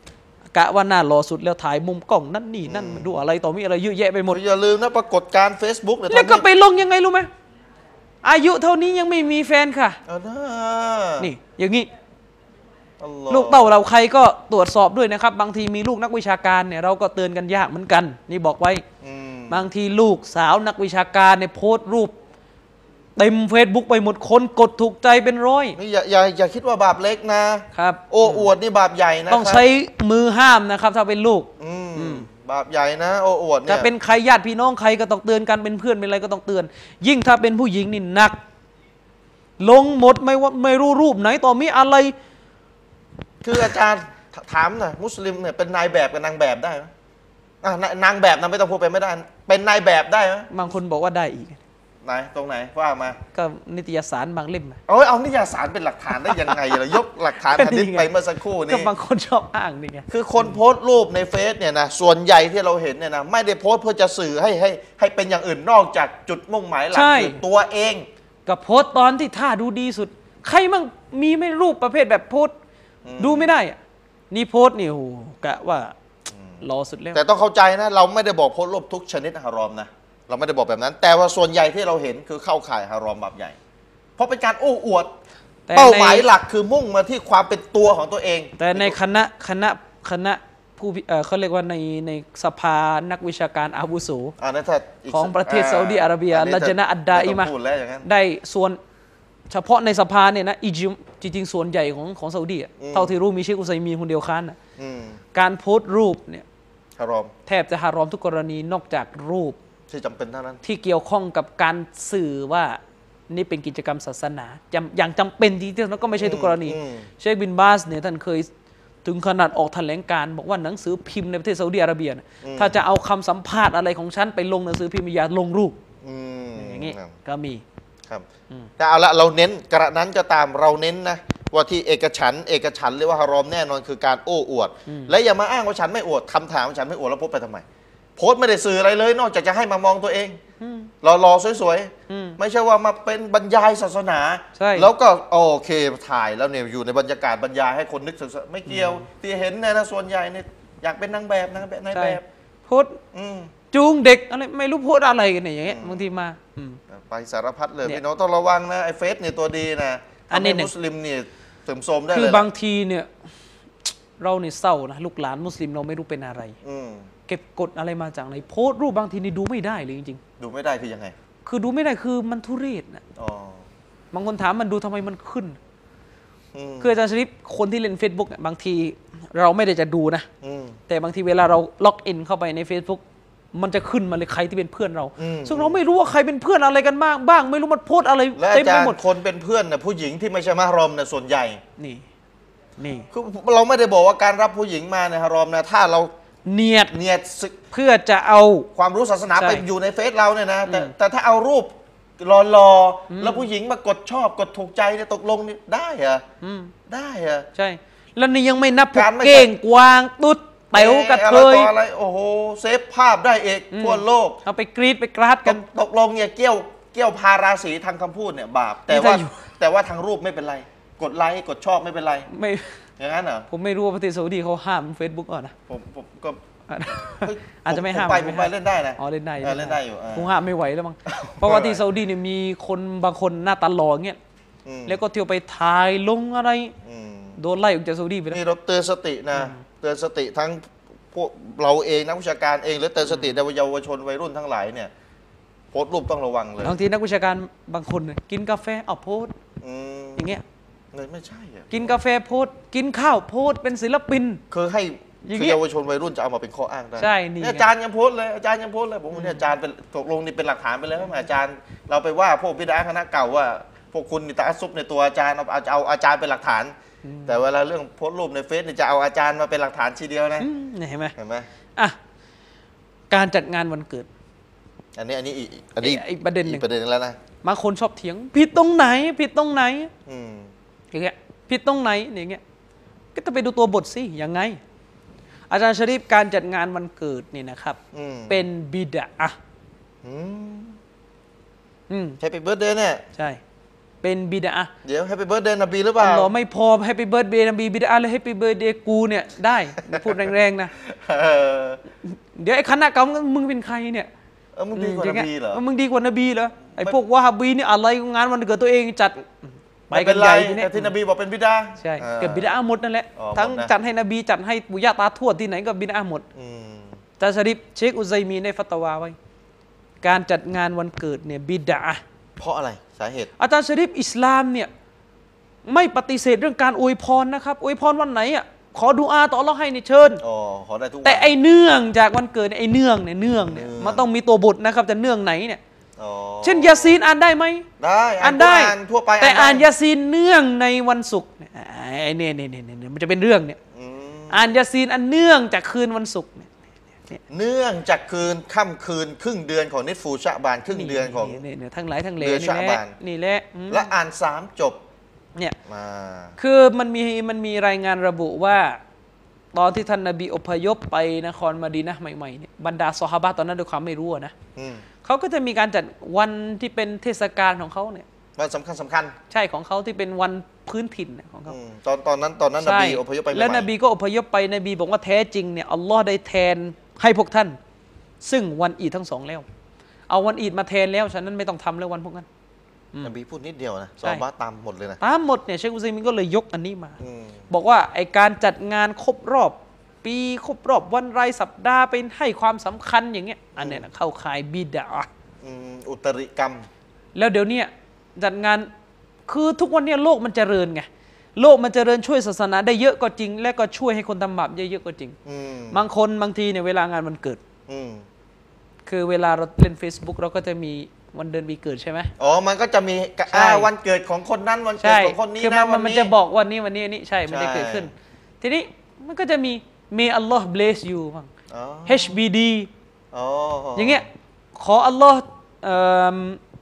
กะว่าหน้าหล่อสุดแล้วถ่ายมุมกล้องนั่นนี่นั่นดูอะไรต่อมีอะไรเยอะแยะไปหมด อย่าลืมนะปรากฏการณ์ Facebook เนี่ย แล้วก็ไป ตอนนี้ ลงยังไงรู้ไหมอายุเท่านี้ยังไม่มีแฟนค่ะ เอานะ นี่ อย่างนี้ อัลอฮ์ ลูกเต้าเราใครก็ตรวจสอบด้วยนะครับ บางทีมีลูกนักวิชาการเนี่ยเราก็เตือนกันยากเหมือนกัน นี่บอกไว้ อืม บางทีลูกสาวนักวิชาการในยโพสต์รูปเต็ม Facebook ไปหมดคนกดถูกใจเป็นร้อย นี่อย่าอย่าอย่าคิดว่าบาปเล็กนะ ครับ โอ้อวดนี่บาปใหญ่นะ ต้อง ครับ ใช้มือห้ามนะครับ ถ้าเป็นลูก อืมบาปใหญ่นะ โอ้อวดเนี่ จะ ย เป็นใครญาติพี่น้องใครก็ต้องเตือนกันเป็นเพื่อนเป็นอะไรก็ต้องเตือน ยิ่งถ้าเป็นผู้หญิงนี่หนัก ลงหมดไม่ว่าไม่รู้รูปไหนต่อมีอะไร คืออาจารย์ ถถามหน่อยมุสลิมเนี่ยเป็นนายแบบกับนางแบบได้ไหมอ่ะนายนางแบบนะไม่ต้องพูดเป็นไม่ได้ เป็นนายแบบได้ไหม บางคนบอกว่าได้อีก ไหนตรงไหนว่ามา ก็นิตยสารบางเล่มอะ เอาเอานิยายสารเป็นหลักฐานได้ยังไงเรายกหลักฐาน ก็ หะ นี่ ดิษ ไง ไปเมื่อสักครู่ ก็ นี้ บางคนชอบอ้างนี่ไง คือคนโพสต์รูปในเฟซเนี่ยนะส่วนใหญ่ที่เราเห็นเนี่ยนะไม่ได้โพสต์เพื่อจะสื่อให้ให้ให้เป็นอย่างอื่นนอกจากจุดมุ่งหมายหลัก ใช่ คือตัวเอง กับโพสต์ตอนที่ท่าดูดีสุด ใครมั่งมีไหม่รูปประเภทแบบโพสต์ดูไม่ได้อะนี่โพสต์นี่โหกะว่ารอสุดแล้ว แต่ต้องเข้าใจนะ เราไม่ได้บอกโพสต์รูปทุกชนิดฮารอมนะ เราไม่ได้บอกแบบนั้น แต่ว่าส่วนใหญ่ที่เราเห็นคือเข้าข่ายฮารอมแบบใหญ่ เพราะเป็นการโอ้อวด แต่ เป้า ใน หมายหลักคือมุ่งมาที่ความเป็นตัวของตัวเอง แต่ในคณะคณะคณะผู้พิเอ่อเขาเรียกว่าในในสภานักวิชาการอาวุโส อ่านะถ้าอีก ของประเทศซาอุดีอาระเบีย นนี้ ลาจนะอัดดาอิมะ ไต้งพูดแล้วอย่างนั้น ได้ส่วนเฉพาะในสภาเนี่ยนะอียิปต์จริงๆ ส่วนใหญ่ของของซาอุดีอะ อืม เท่าที่รู้มีเชคอุซัยมีนคนเดียวค้านอะ อืม การโพสต์รูปเนี่ย ฮารอม แทบจะฮารอมทุกกรณีนอกจากรูป ที่จำเป็นเท่านั้น ที่เกี่ยวข้องกับการสื่อว่านี่เป็นกิจกรรมศาสนาจำอย่างจำเป็นจริงๆแล้วก็ไม่ใช่ทุกกรณี อืม เชคบินบาสเนี่ยท่านเคยถึงขนาดออกแถลงการณ์บอกว่าหนังสือพิมพ์ในประเทศซาอุดิอาระเบียเนี่ยถ้าจะเอาคำสัมภาษณ์อะไรของฉันไปลงหนังสือพิมพ์อย่าลงรูป อืม อย่างนี้ ครับ ก็มี ครับแต่เอาละเราเน้นกระนั้นก็ตามเราเน้นนะว่าที่เอกฉันท์เอกฉันท์หรือว่าฮารอมแน่นอนคือการโอ้อวด และอย่ามาอ้างว่าฉันไม่อวดคำถามว่าฉันไม่อวดแล้วโพสต์ไปทำไม โพสต์ไม่ได้สื่ออะไรเลย นอกจากจะให้มามองตัวเองรอรอๆสวยๆไม่ใช่ว่ามาเป็นบรรยายศาสนา ใช่ แล้วก็โอเคถ่ายแล้วเนี่ยอยู่ในบรรยากาศบรรยายให้คนนึกถึงสไม่เกี่ยว ที่เห็นเนยนะส่วนใหญ่เนี่ยอยากเป็นนางแบบนางแบบนาย ใช่ แบบ โพสต์ อืม จูงเด็กอะไรไม่รู้โพสต์อะไรกันเนี่ยอย่างเงี้ย อืม บางทีมาอืม ไปสารพัดเลย เนี่ย พี่น้องต้องระวังนะไอ้เฟซเนี่ยตัวดีนะ อันนี้ ทำให้ หนึ่ง มุสลิมเนี่ยเสริมโทรมได้ คื เล อย บา ล่ะ งทีเนี่ยเราเนี่ยเศร้านะลูกหลานมุสลิมเราไม่รู้เป็นอะไร อืม เก็บกดอะไรมาจากไหนโพสต์รูปบางทีนี่ดูไม่ได้เลยจริง ดูไม่ได้คือยังไง ๆ คือดูไม่ได้คือมันทุเรศนะ อ๋อบ างคนถามมันดูทำไมมันขึ้น อืม คืออาจารย์ชลิปคนที่เล่น Facebook เนี่ยบางทีเราไม่ได้จะดูนะ อืม แต่บางทีเวลาเราล็อกอินเข้าไปใน Facebook มันจะขึ้นมาเลยใครที่เป็นเพื่อนเรา อืม ซึ่งเราไม่รู้ว่าใครเป็นเพื่อนอะไรกันบ้างบ้าง ไม่รู้มันโพสต์อะไร และอา เต็ม จา ไป ร หมด ย์คนเป็นเพื่อนนะผู้หญิงที่ไม่ใช่มารอมนะส่วนใหญ่ นี่นี่ คือเราไม่ได้บอกว่าการรับผู้หญิงมาเนี่ยฮารอมนะถ้าเรา เนียด เนียดศึก เพื่อจะเอา ความรู้ศาสนา ใช่ ไปอยู่ในเฟซเราเนี่ยนะแต่ อืม แต่ถ้าเอารูปรอรอๆแล้วผู้หญิงมากดชอบกดถูกใจเนี่ยตกลงนี่ได้เหรอ อืม ได้เหรอ ใช่ แล้วนี่ยังไม่นับพวก การไม่ เก้งกวางตุ๊ดเต๋วกระเทย อะไรต่ออะไรโอ้โหเซฟภาพได้เอก อืม ทั่วโลก เอาไปกรีดไปกราตดกัน กตกลงเนี่ยเกี่ยวเกี่ยวพาราศีทางคำพูดเนี่ยบาป แต่ว่า นี่ถ้าอยู่ แต่ว่าทางรูปไม่เป็นไร กดไลค์กดชอบไม่เป็นไร ไม่ อย่างนั้นเหรอ ผมไม่รู้ว่าประเทศซาอุดีเขาห้าม Facebook อ่ะนะ ผมผมก็เฮ้ย อาจจะไม่ ผ ห้าม ไป อาจผจะไม่ มไป ห้าม เล่นได้นะ อ๋อเล่นได้ ออเล่นได้อยู่อ่า คงห้ามไม่ไหวแล้วมั้ง เพราะว่าที่ซาอุดีเนี่ยมีคนบางคนหน้าตาหล่อเงี้ย อืม แล้วก็เที่ยวไปถ่ายลงอะไร อืม โดนไล่ออกจากซาอุดีไปแล้ว นี่เราเตือนสตินะ เตือนสติทั้งพวกเราเองนักวิชาการเองหรือเตือนสติเยาวชนวัยรุ่นทั้งหลายเนี่ยโพสต์รูปต้องระวังเลย บางทีนักวิชาการบางคนเนี่ยกินกาแฟเอาโพสต์ อืม อย่างเงี้ย เลยไม่ใช่อะ กินกาแฟโพสต์กินข้าวโพสต์เป็นศิลปิน คือให้ อย่าง คื เงี้ อย เยาวชนวัยรุ่นจะเอามาเป็นข้ออ้างได้ ใช่นี่ เย ไง อาจารย์ยังโพสต์เลยอาจารย์ยังโพสต์เลยผมว่าเนี่ยอาจารย์เป็นตกลงนี่เป็นหลักฐานไปแล้วไหมอาจารย์ เราไปว่าพวกพิดาคณะเก่าว่า พวกคุณนี่ตาซุปในตัวอาจารย์เอาเอาอาจารย์เป็นหลักฐาน แต่เวลาเรื่องโพสต์รูปในเฟซนี่จะเอาอาจารย์มาเป็นหลักฐานทีเดียวนะ อืมเนี่ยเห็นไหม เห็นไหม อ่ะการจัดงานวันเกิด อันนี้อันนี้อีกอันนี้ อีกประเด็นหนึ่ง ประเด็นงแล้วนะ บางคนชอบเถียง ผิดตรงไหน ผิดตรงไหน อืม อย่างเงี้ยผิดตรงไหนอย่างเงี้ยก็จะไปดูตัวบทสิยังไง อาจารย์ชะรีฟการจัดงานวันเกิดเนี่ยนะครับ อืม เป็นบิดอะห์ อืม อืม แฮปปี้เบิร์ดเดย์เนี่ย ใช่ เป็นบิดอะห์ เดี๋ยวแฮปปี้เบิร์ดเดย์นบีหรือเป อั ล่า ลลอฮ์ไม่พอให้ไปเบิร์ดเดย์นบีบิดอะห์แล้วให้ไปเบิร์ดเดย์กูเนี่ยได้อย่าพูดแรงๆนะ เออ เดี๋ยวไอ้คณะเก่ามึงมึงเป็นใครเนี่ย เออมึงดีกว่านอืย่งงี้ย บีเหรอ มึงดีกว่านบีเหรอไอ้ ไม่ พวกวะฮาบีเนี่ยอะไรงานวันเกิดตัวเองจัดไป ไม่ กั เป็น น ให ไร ญ่ที แต่ เนี้ ที่น ย บีบอกเป็นบิดา ใช่ ออ เกิดบิดอะห์หมดนั่นแหละ อ๋อหมดนะ ทั้งจัดให้นบีจัดให้ปุยาตาทวดที่ไหนก็บิดอะห์หมด อืม จาชริปเชคอุซัยมีนได้ฟัตวาไว้ การจัดงานวันเกิดเนี่ยบิดา เพราะอะไรสาเหตุ อาจารย์ชริปอิสลามเนี่ยไม่ปฏิเสธเรื่องการอวยพรนะครับอวยพรวันไหนอ่ะขอดูอาต่อเราให้เนี่ยเชิญ อ๋อ ขอได้ทุกวัน แต่ไอเนื่องจากวันเกิดเนี่ยไอเนื่องเนี่ยเนื่องเนี่ย เนื่อง มันต้องมีตัวบทนะครับจะเนื่องไหนเนี่ย อ๋อ เช่นยาซีนอ่านได้ไหม ได้ อ่านได้ กุรอ่านทั่วไป แต่อ่าน ได้ ยาซีนเนื่องในวันศุกร์เนี่ยไอเนี่ยเนี่ยเนี่ยเนี่ยมันจะเป็นเรื่องเนี่ย อืม อ่านยาซีนอันเนื่องจากคืนวันศุกร์เนี่ย เนื่องจากคืนค่ำคืน ครึ่งเดือนของนิสฟูชะบานครึ่งเดือนของ นี่เนี่ยทั้งหลายทั้งเหล เดือน นี่แห ชะบา ละ น นี่แหละอืม และอ่านสามจบ เนี่ย มา คือมันมีมันมีรายงานระบุว่า ตอนที่ท่านนบีอพยพไปนครมาดีนะห์ใหม่ๆเนี่ยบรรดาซอฮาบะห์ตอนนั้นด้วยความไม่รู้อะนะ อืม เขาก็จะมีการจัดวันที่เป็นเทศกาลของเขาเนี่ย มันสำคัญสำคัญ ใช่ของเขาที่เป็นวันพื้นถิ่นน่ะของเขา อืมตอนตอนนั้นตอนนั้นน ใช่ บีอพยพไปใหม่ๆ และนบีก็อพยพไปนบีบอกว่าแท้จริงเนี่ยอัลลอฮ์ได้แทนให้พวกท่าน ซึ่งวันอีดทั้งสองแล้ว เอาวันอีดมาแทนแล้วฉะนั้นไม่ต้องทำแล้ววันพวกนั้น นบีพูดนิดเดียวนะซใช่อฮาบะห์ตามหมดเลยนะ ตามหมดเนี่ยเชคอุซัยมินก็เลยยกอันนี้มา อืม บอกว่าไอการจัดงานครบรอบ ปีครบรอบวันรายสัปดาห์เป็นให้ความสำคัญอย่างเงี้ยอันเนี้ยนะเข้าข่ายบิดา อืมอุตริกรรม แล้วเดี๋ยวเนี้ยจัดงานคือทุกวันเนี้ยโลกมันเจริญไงโลกมันเจริญช่วยศาสนาได้เยอะก็จริง และก็ช่วยให้คนทำบาปเยอะๆก็จริง อืม บางคนบางทีเนี่ยเวลางานมันเกิด อืม คือเวลาเราเล่น Facebook เราก็จะมีวันเดือนปีเกิดใช่ไหม อ๋อ มันก็จะมีกะ ใช่ อ่าวันเกิดของคนนั้นวันเกิด ใช่ ของคนนี้ คือ นะ มั วัน น มัน นี้ จะบอกวันนี้วันนี้อันนี้ใช่มันจะเกิด ใช่ ขึ้น ทีนี้มันก็จะมี may Allah bless you บ้าง อ๋อ HBD อ๋อ อย่างเงี้ยขออัลลอฮ์เอิ่ม